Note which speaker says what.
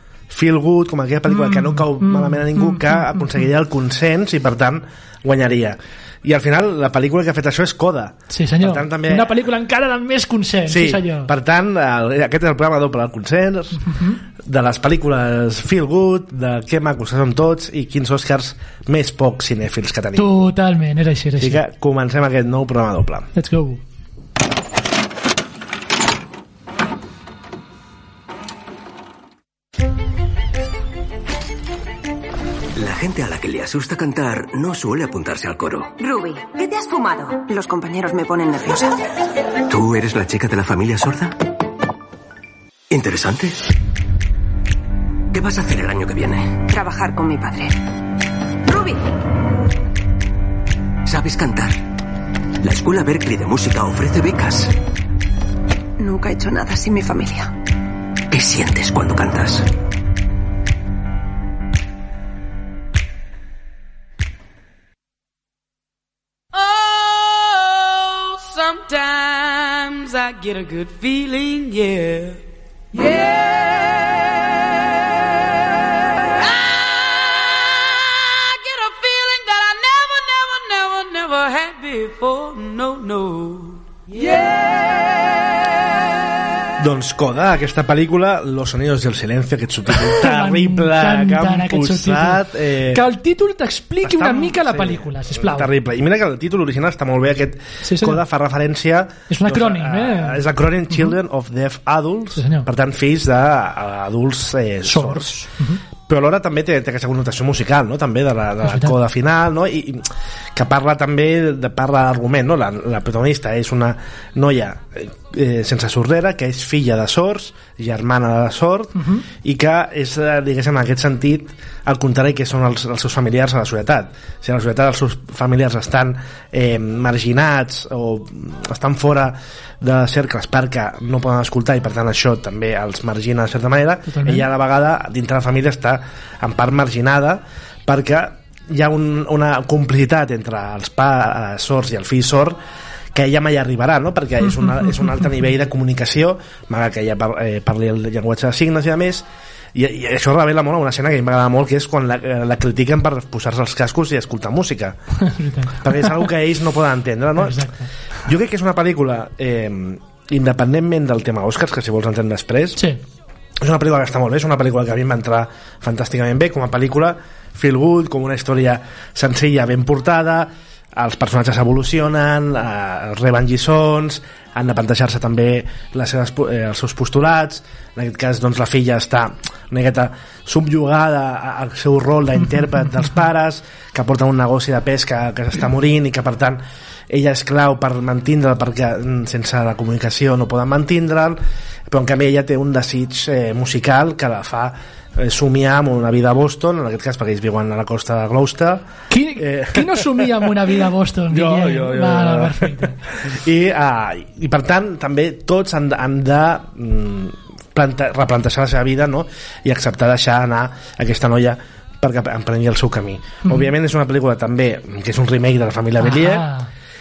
Speaker 1: feel good, com aquella pel·lícula que no cau malament a ningú, que aconseguiria el consens i per tant guanyaria. I al final la pel·lícula que ha fet això és Coda.
Speaker 2: Sí, senyor.
Speaker 1: Per tant, també...
Speaker 2: Una pel·lícula encara de més consens, sí, senyor.
Speaker 1: per tant, el, aquest és el programa doble, el consens, de les pel·lícules feel good, de què macos que són tots i quins Oscars més pocs cinèfils que tenim.
Speaker 2: Totalment, és així, és
Speaker 1: Així
Speaker 2: així.
Speaker 1: que comencem aquest nou programa doble.
Speaker 2: Let's go.
Speaker 3: La gente a la que le asusta cantar no suele apuntarse al coro.
Speaker 4: Ruby, ¿qué te has fumado? Los compañeros me ponen nerviosa.
Speaker 3: ¿Tú eres la chica de la familia sorda? Interesante. ¿Qué vas a hacer el año que viene?
Speaker 4: Trabajar con mi padre. Ruby,
Speaker 3: ¿Sabes cantar? La escuela Berkeley de música ofrece becas.
Speaker 4: nunca he hecho nada sin mi familia.
Speaker 3: ¿Qué sientes cuando cantas?
Speaker 5: I get a good feeling, yeah.
Speaker 1: Doncs Coda, aquesta pel·lícula, Los sonidos del silencio, aquest subtítol terrible que han posat... Eh,
Speaker 2: Que el títol t'expliqui una mica la
Speaker 1: sí,
Speaker 2: pel·lícula, sisplau.
Speaker 1: Terrible. I mira que el títol original està molt bé, aquest
Speaker 2: Sí, senyor.
Speaker 1: Coda fa referència...
Speaker 2: És un acrònim,
Speaker 1: a-
Speaker 2: eh?
Speaker 1: És l'acrònim Children of Deaf Adults,
Speaker 2: Sí, senyor.
Speaker 1: per tant, fills d'adults eh, sords.
Speaker 2: Sords.
Speaker 1: Però alhora també té, té aquesta connotació musical, no? també de la, de la coda final, no? I, i que parla també de parla d'argument, no? La, la protagonista és una noia eh, eh, sense sordera, que és filla de sords, germana de sord, uh -huh. i que és, eh, diguéssim, en aquest sentit, al contrari que són els, els seus familiars a la societat. Si a la societat els seus familiars estan eh, marginats o estan fora de cercles perquè no poden escoltar i per tant això també els margina de certa manera,
Speaker 2: Totalment.
Speaker 1: ella a la vegada dintre la família està en part marginada perquè hi ha un, una complicitat entre els pares sords i el fill sord que ella mai arribarà, no? perquè és, una, és un altre nivell de comunicació, malgrat que ella par, eh, parli el llenguatge de signes i a més, i, i això revela molt una escena que a mi m'agrada molt, que és quan la, eh, la critiquen per posar-se els cascos i escoltar música, perquè és una que ells no poden entendre, no?
Speaker 2: Exacte.
Speaker 1: Jo crec que és una pel·lícula, eh, independentment del tema Oscars, que si vols entendre després,
Speaker 2: Sí.
Speaker 1: és una pel·lícula que està molt bé, és una pel·lícula que a mi em va entrar fantàsticament bé, com a pel·lícula feel good, com una història senzilla, ben portada, els personatges evolucionen, eh, reben lliçons, han de plantejar-se també les seves, eh, els seus postulats, en aquest cas doncs, la filla està una miqueta subjugada al seu rol d'intèrpret dels pares, que porta un negoci de pesca que s'està morint i que per tant ella és clau per mantindre'l perquè mm, sense la comunicació no poden mantindre'l però en canvi ella té un desig eh, musical que la fa eh, somiar amb una vida a Boston, en aquest cas perquè ells viuen a la costa de Gloucester
Speaker 2: Qui,
Speaker 1: Eh.
Speaker 2: qui no somia amb una vida a Boston?
Speaker 1: Jo,
Speaker 2: Guillem?
Speaker 1: jo, jo, jo.
Speaker 2: perfecte.
Speaker 1: I, uh, i per tant també tots han han de mm, planta, replantejar la seva vida no? i acceptar deixar anar aquesta noia perquè emprengui el seu camí
Speaker 2: Mhm.
Speaker 1: òbviament és una pel·lícula també que és un remake de la família
Speaker 2: Ah.